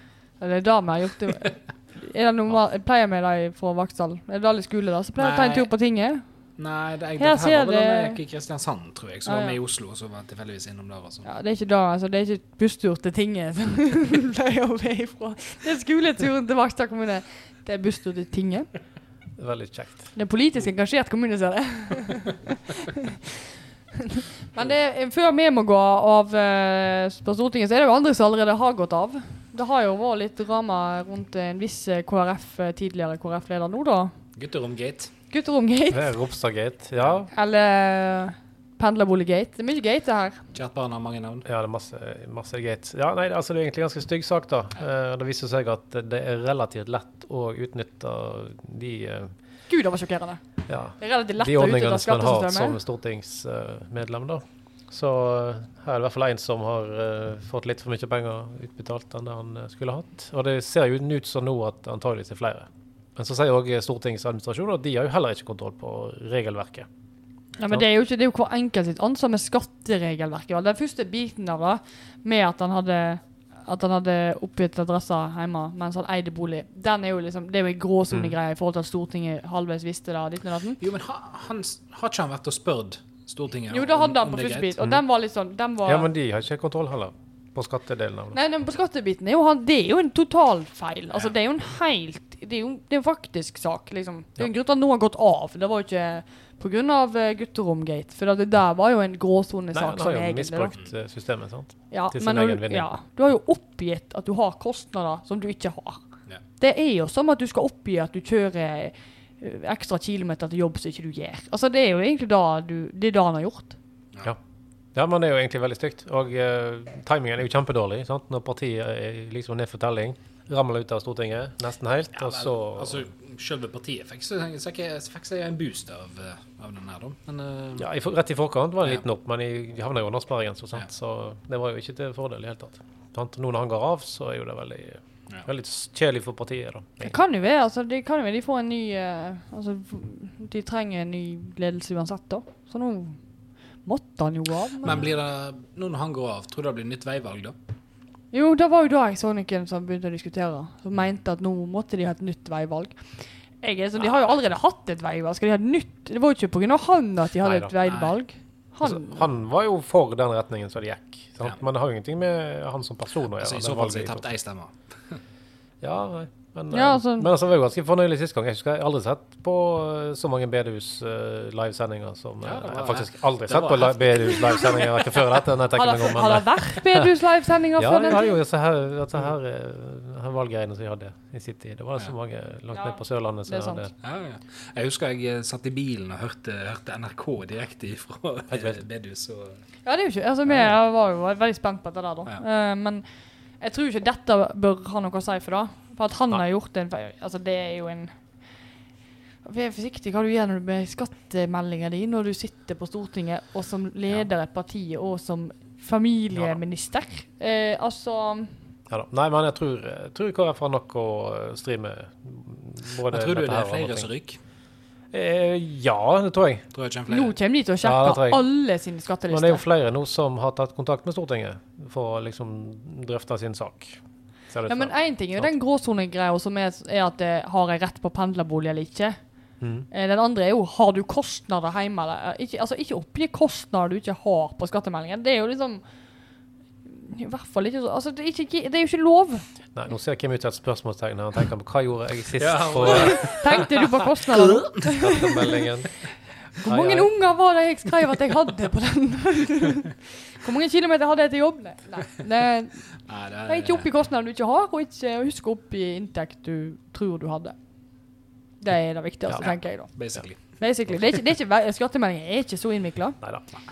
Eller det er det vi har gjort det. Er det normal, Pleier vi de fra Vaksdal? Er det alle skole, da? Så pleier jeg å ta en Nei. tur på tinget. Nei, det, jeg, Her her ser var vel da jeg det- gikk i Kristiansand, tror jeg. Så Ja, var vi ja. i Oslo, og så var jeg tilfeldigvis innom der. Altså. Ja, det er ikke da, altså. Det er ikke busstur til tinget som pleier å være ifra. Det er skoleturen til Vaksdal kommune. Det er busstur til tinget. Veldig kjekt. Det er en politisk engasjert kommune, ser jeg. Men det er, før vi må gå av eh, på Stortinget, så er det jo andre som allerede har gått av. Det har jo vært litt drama rundt en viss eh, KrF, eh, tidligere KrF-leder nå, da. Gutterom-gate. Det Gutteromgate. er Ropstadgate. Ja. Eller pendlerboliggate. Det er mye gate her. Kjært barn har mange navn. ja, det er masse, masse gate. Ja, nei, altså Det er egentlig en ganske stygg sak, da. Eh, Det viser seg at det er relativt lett å utnytte de eh, Gud, det var sjokkerende. ja, Det er relativt lett de å eh. utnytte ordningene som en har som skattesystemet. stortingsmedlem, da. Så eh, her er det i hvert fall én som har eh, fått litt for mye penger utbetalt enn det han eh, skulle hatt. Og det ser jo ut som nå at det antageligvis er flere. Men så sier òg stortingsadministrasjonen at de har jo heller ikke kontroll på regelverket. Ja, men det er jo ikke det er jo hver enkelt sitt ansvar med skatteregelverket. vel. Den første biten av det, med at han hadde at han hadde oppgitt adressa hjemme mens han eide bolig. Den er jo liksom, Det er jo en gråsonegreie i forhold til at Stortinget halvveis visste det. Ditt og datten. Jo, men ha, han, har ikke han vært og spørt Stortinget Jo, det om- hadde han om på det er første greit? bit, og den var litt sånn den var, Ja, men de har ikke kontroll heller på skattedelen av det. Nei, nei, på skattebiten er jo han Det er jo en totalfeil. Altså, Ja. det er jo en helt Det er jo det er en faktisk sak, liksom. Det er jo en grunn til at noen har gått av. Det var jo ikke på grunn av eh, gutteromgate. For at det der var jo en Nei, han gråsonesak. har sånn jo egentlig, da. misbrukt eh, systemet, sant. Ja, til sin men når egen du- vinning. Ja, du har jo oppgitt at du har kostnader som du ikke har. Ja. Det er jo som at du skal oppgi at du kjører eh, ekstra kilometer til jobb som ikke du gjør. Altså, det er jo egentlig da du, det er da han har gjort. Ja, men det er jo egentlig veldig stygt. Og eh, timingen er jo kjempedårlig. sant? Når partiet er liksom ned for telling, ramler ut av Stortinget nesten helt, Ja, og vel, så Altså, selve partiet fikk seg fikk seg en boost av, eh, av den her, da. Men eh, ja, i, for- Rett i forkant var det en Ja. liten opp, men i, vi havna jo under sperregrensa, sant? Ja. så det var jo ikke til fordel i det hele tatt. Sant? Nå når han går av, så er jo det veldig, Ja. veldig kjedelig for partiet, da. Det kan jo være altså, det kan jo være de får en ny eh, Altså, de trenger en ny ledelse uansett, da. Så nå måtte han jo gå av. Men... Men blir det, nå når han går av, tror du det blir nytt veivalg da? Jo, det var jo da jeg så noen som begynte å diskutere, som mente at nå måtte de ha et nytt veivalg. Jeg er sånn, De har jo allerede hatt et veivalg. Skal de ha et nytt? Det var jo ikke pga. han at de hadde Neida. et veivalg. Han, Altså, han var jo for den retningen som det gikk, sant? Ja. men det har jo ingenting med han som person å gjøre. altså, I det så fall så har valget jeg i tapt ei stemme. Ja, nei. Men, Ja, eh, altså- men altså, det var jo ganske fornøyelig sist gang. Jeg husker jeg har aldri sett på eh, så mange bedehus-livesendinger som eh, Ja, det var- Jeg har faktisk aldri det sett var på heftig. bedehus-livesendinger ikke før dette. når jeg har det, Altså, tenker meg om, har det men, vært Bedus livesendinger eh, ja, før jeg den hadde tid? jo disse her, disse her, eh, her valggreiene som vi hadde i sin tid. Det var så mange langt Ja, ned på Sørlandet som det er hadde sant. Ja, ja. Jeg husker jeg eh, satt i bilen og hørte, hørte NRK direkte fra vet. Bedus. Og, Ja, det er jo ikke Altså, vi var jo veldig spent på dette der, da. Eh, men jeg tror ikke dette bør ha noe å si for det. For at han Nei. har gjort en feil Altså, det er jo en Vær forsiktig hva du gjør når du med skattemeldinga di når du sitter på Stortinget og som leder et parti og som familieminister. Eh, altså Ja, da. Nei, men jeg tror, jeg tror KrF har nok å eh, stri med. Både men tror du dette det her er og andre flere ting. som ryker? Eh, ja, det tror jeg. Tror jeg kommer Nå flere. kommer de til å Ja, det sjekke tror jeg. alle sine Men det er skattelister. jo flere nå som har tatt kontakt med Stortinget for å liksom drøfte sin sak. Ser det Ja, ut men som. Én ting er jo den gråsonegreia som er, er at eh, har jeg rett på pendlerbolig eller ikke. Mhm. Eh, Den andre er jo har du kostnader hjemme eller eh, ikke, Altså ikke oppgi kostnader du ikke har på skattemeldingen. Det er jo liksom I hvert fall ikke så Altså det er, ikke, det er jo ikke lov. Nei, nå ser Kim ut som et spørsmålstegn her. Han tenker på hva gjorde jeg sist Ja. på Tenkte du på kostnader? skattemeldingen? Hvor mange Ai, ai. unger var det jeg skrev at jeg hadde på den? Hvor mange kilometer hadde jeg til jobb? Nei, Nei. Det, Nei, det det er ikke oppgi kostnader du ikke har, og ikke husk å oppgi inntekt du tror du hadde. Det er det viktigste, Ja. tenker jeg da. Basically. Basically. Det er ikke, det er ikke, ve- skattemeldingen er ikke så innvikla. Neida.